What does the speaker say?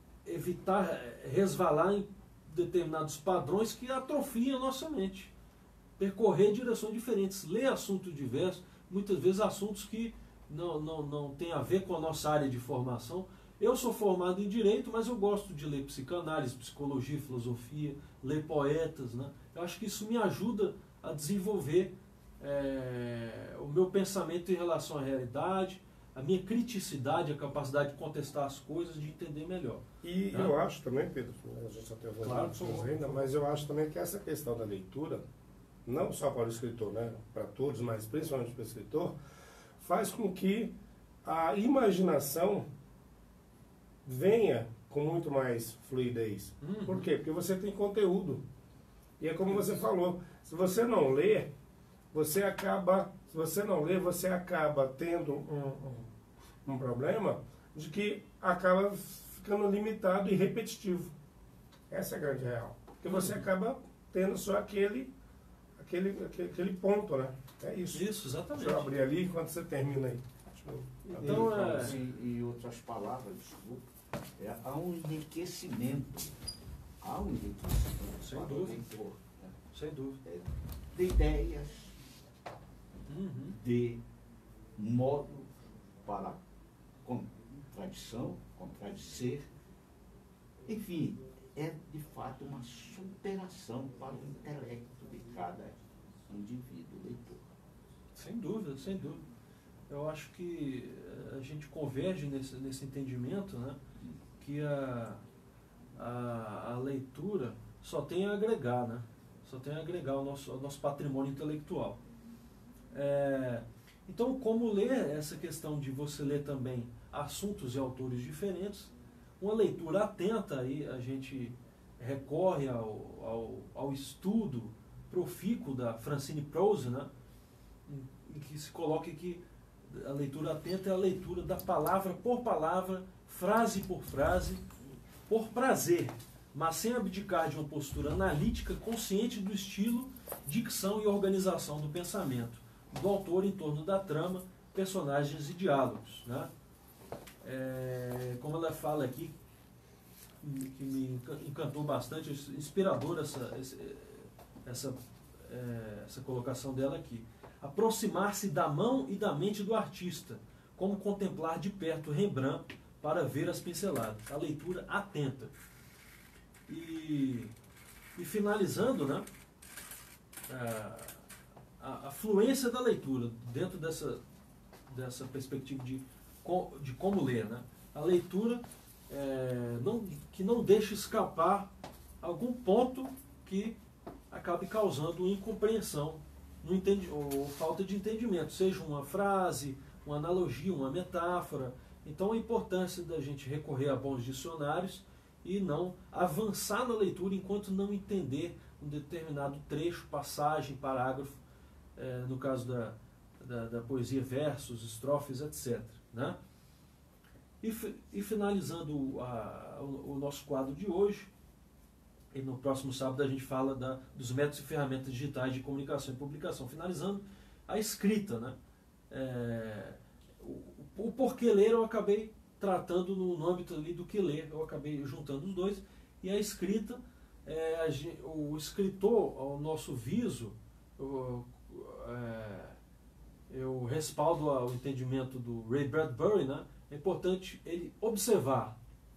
evitar resvalar em determinados padrões que atrofiam a nossa mente. Percorrer direções diferentes, ler assuntos diversos, muitas vezes assuntos que não, não, não têm a ver com a nossa área de formação, eu sou formado em direito, mas eu gosto de ler psicanálise, psicologia, filosofia, ler poetas. Né? Eu acho que isso me ajuda a desenvolver é, o meu pensamento em relação à realidade, a minha criticidade, a capacidade de contestar as coisas, de entender melhor. E tá? eu acho também, Pedro, a gente só tem claro, ainda, mas eu acho também que essa questão da leitura, não só para o escritor, né, para todos, mas principalmente para o escritor, faz com que a imaginação venha com muito mais fluidez. Uhum. Por quê? Porque você tem conteúdo. E é como você falou, se você não lê, você acaba, se você não lê, você acaba tendo um, um, um problema de que acaba ficando limitado e repetitivo. Essa é a grande real. Porque você uhum. acaba tendo só aquele, aquele, aquele, aquele ponto, né? É isso. Isso, exatamente. Deixa eu abrir ali enquanto você termina aí. Então, é... e, e outras palavras, desculpa é, há um enriquecimento. Há um enriquecimento Sem dúvida. leitor. Né? Sem dúvida. É, de ideias, uhum. de modo para contradição, contradizer. Enfim, é de fato uma superação para o intelecto de cada indivíduo leitor. Sem dúvida, sem dúvida. Eu acho que a gente converge nesse, nesse entendimento, né? que a, a, a leitura só tem a agregar, né? Só tem a agregar o nosso, o nosso patrimônio intelectual. É, então, como ler essa questão de você ler também assuntos e autores diferentes, uma leitura atenta aí a gente recorre ao, ao, ao estudo profícuo da Francine Prose, né? em, que se coloca que a leitura atenta é a leitura da palavra por palavra frase por frase, por prazer, mas sem abdicar de uma postura analítica consciente do estilo, dicção e organização do pensamento do autor em torno da trama, personagens e diálogos. Né? É, como ela fala aqui, que me encantou bastante, inspiradora essa, essa, é, essa colocação dela aqui. Aproximar-se da mão e da mente do artista, como contemplar de perto Rembrandt para ver as pinceladas. A leitura atenta. E, e finalizando, né, a, a, fluência da leitura dentro dessa, dessa perspectiva de, de como ler. Né? A leitura é, não, que não deixe escapar algum ponto que acabe causando incompreensão entendi, ou falta de entendimento, seja uma frase, uma analogia, uma metáfora, Então a importância da gente recorrer a bons dicionários e não avançar na leitura enquanto não entender um determinado trecho, passagem, parágrafo, é, no caso da, da, da, poesia, versos, estrofes, etc. Né? E, e finalizando a, o, o, nosso quadro de hoje, e no próximo sábado a gente fala da, dos métodos e ferramentas digitais de comunicação e publicação. Finalizando, a escrita. Né? É, o, o porquê ler eu acabei tratando no, âmbito ali do que ler, eu acabei juntando os dois. E a escrita, é, a, o escritor, ao nosso viso, eu, é, eu respaldo o entendimento do Ray Bradbury, né? é importante ele observar,